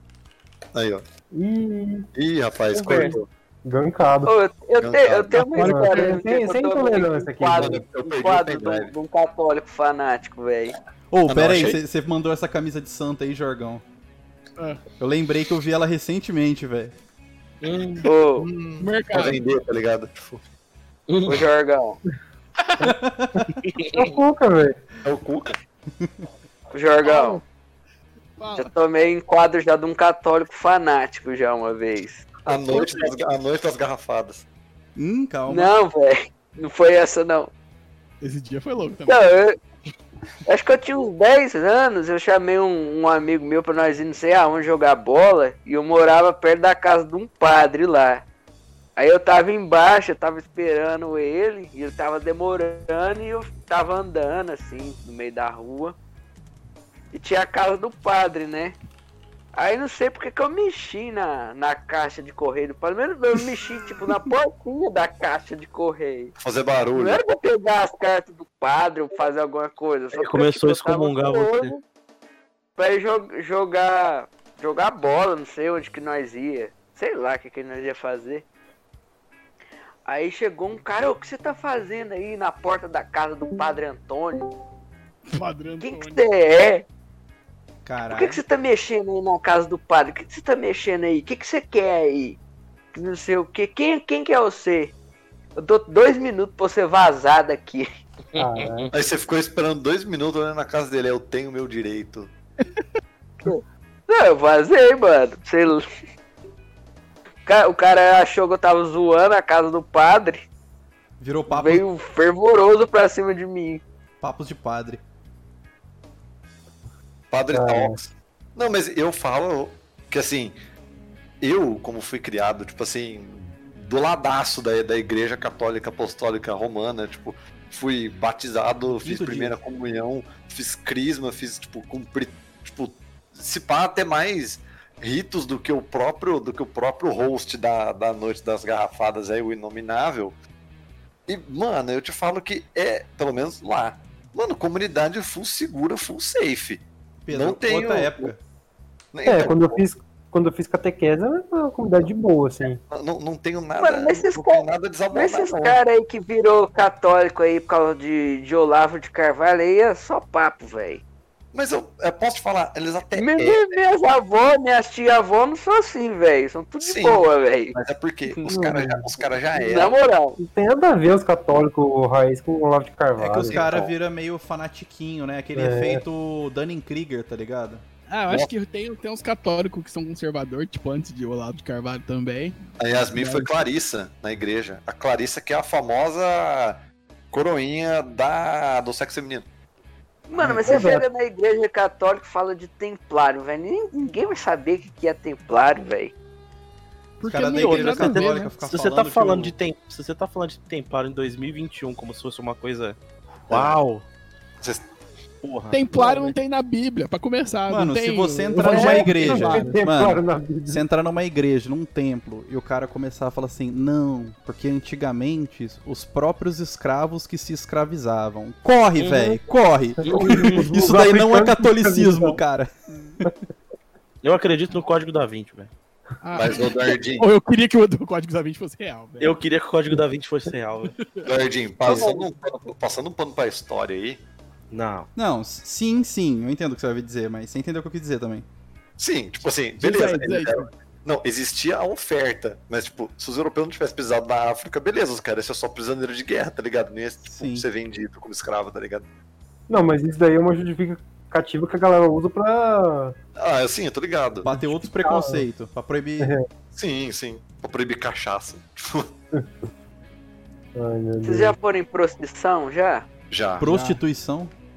Tá Aí, ó. Ih, Ih, rapaz, cortou. gankado. Ô, eu, eu, te- eu tenho uma Olha, história. sem- eu sem tô intolerância vendo aqui, um quadro, velho. Eu perdi um o quadro pendrive. de um- de um católico fanático, velho. Tá Ô, não, pera aí, achei. você mandou essa camisa de santa aí, Jorgão. Ah. Eu lembrei que eu vi ela recentemente, velho. Ô, Pra Mercado. vender, tá ligado? Tipo, ô Jorgão. É o Cuca, velho. É o Cuca. Ô, Jorgão, já Fala. tomei em quadro já de um católico fanático já uma vez. A noite das, a noite das garrafadas. Hum, calma. Não, velho. Não foi essa, não. Esse dia foi louco também. Não, eu... Acho que eu tinha uns 10 anos, eu chamei um, um amigo meu pra nós ir não sei aonde jogar bola, e eu morava perto da casa de um padre lá. Aí eu tava embaixo, eu tava esperando ele, e ele tava demorando, e eu tava andando assim, no meio da rua. E tinha a casa do padre, né? Aí não sei porque que eu mexi na, na caixa de correio do padre, mas eu mexi tipo na portinha da caixa de correio. Fazer Não barulho. era pra pegar as cartas do padre ou fazer alguma coisa. Só Ele que começou eu, a excomungar tava você. curioso Pra ir jo- jogar, jogar bola, não sei onde que nós ia. Sei lá o que, que nós ia fazer. Aí chegou um cara, "Ô, o que você tá fazendo aí na porta da casa do Padre Antônio? Padrão Quem que Antônio. você é? Por que, Caralho. que você tá mexendo aí na casa do padre? O que, que você tá mexendo aí? O que, que você quer aí? Que Não sei o que. Quem, quem que é você? Eu dou dois minutos pra você vazar daqui. Caralho. Aí você ficou esperando dois minutos olhando na casa dele. É, Eu tenho meu direito. Não, eu vazei, mano. Sei lá. O ca- O cara achou que eu tava zoando a casa do padre. Virou Ah, papo, Veio fervoroso pra cima de mim. papos de padre. Padre Ah, é. Talks. Não, mas eu falo que assim, eu, como fui criado, tipo assim, do ladaço da, da igreja católica apostólica romana, tipo, fui batizado, fiz Quinto primeira comunhão, fiz crisma, fiz, tipo, cumpri, tipo, se pá até mais ritos do que o próprio do que o próprio host da, da noite das garrafadas aí, o inominável. E, mano, eu te falo que é, pelo menos lá. Mano, comunidade full segura, full safe. Pedro, Não tenho- outra época. Né, Então. É, quando eu fiz, quando eu fiz catequese, era uma comunidade de boa, assim. Não, não tenho nada. Mano, mas vocês não tenho com- nada desabonado. Mas esses não. caras aí que virou católico aí por causa de, de Olavo de Carvalho aí é só papo, velho. Mas eu, eu posso te falar, eles até. é, Minhas avós, minhas tia-avó não são assim, velho. São tudo de Sim. É, boa, velho. mas é porque os Não. caras já, os cara já Na eram. moral. Não tem nada a ver os católicos raiz com o Olavo de É Carvalho. que os caras então. viram meio fanatiquinho, né? Aquele É. efeito Dunning-Krieger, tá ligado? Ah, eu acho que tem, tem uns católicos que são conservadores, tipo antes de Olavo de Carvalho também. A Yasmin foi Clarissa na igreja. A Clarissa, que é a famosa coroinha da, do sexo feminino. Mano, mas É você verdade. chega na igreja católica e fala de templário, velho. Nin- Ninguém vai saber o que que é templário, velho. Porque caras não da tem igreja nada a ver, católica né? ficar se você tá que falando o- de tem... se você tá falando de Templário em 2021 como se fosse uma coisa uau, Vocês- porra. Templário não tem na Bíblia, pra começar. não Mano, tem- se você não entrar vai- numa é, igreja, claro. mano, é, na vida. se entrar numa igreja, num templo, e o cara começar a falar assim, não, porque antigamente os próprios escravos que se escravizavam. Corre, Uhum. velho, corre! Os- os Isso daí não é africanos catolicismo, escravizavam. cara. Eu acredito no código da 20, velho. Ah, Mas o Dardim, Ou eu queria que o do Código da Vinci fosse real, velho. Eu queria que o código da 20 fosse real, velho. Dardim Tá passando, um pano, passando um pano pra história aí. Não. Não, s- sim, sim, eu entendo o que você vai dizer, mas você entendeu o que eu quis dizer também. Sim, tipo assim, Diz beleza. aí, diz aí, ele- Não, existia a oferta, mas, tipo, se os europeus não tivessem pisado na África, beleza, os caras iam ser só prisioneiro de guerra, tá ligado? Não ia tipo, Sim. ser vendido como escravo, tá ligado? Não, mas isso daí é uma justificativa que a galera usa pra. Ah, sim, eu tô ligado. Bater outros preconceitos, pra proibir é, Sim, sim. Pra proibir cachaça. Ai, meu Deus. Vocês É. já foram em prostituição, já? Já. prostituição.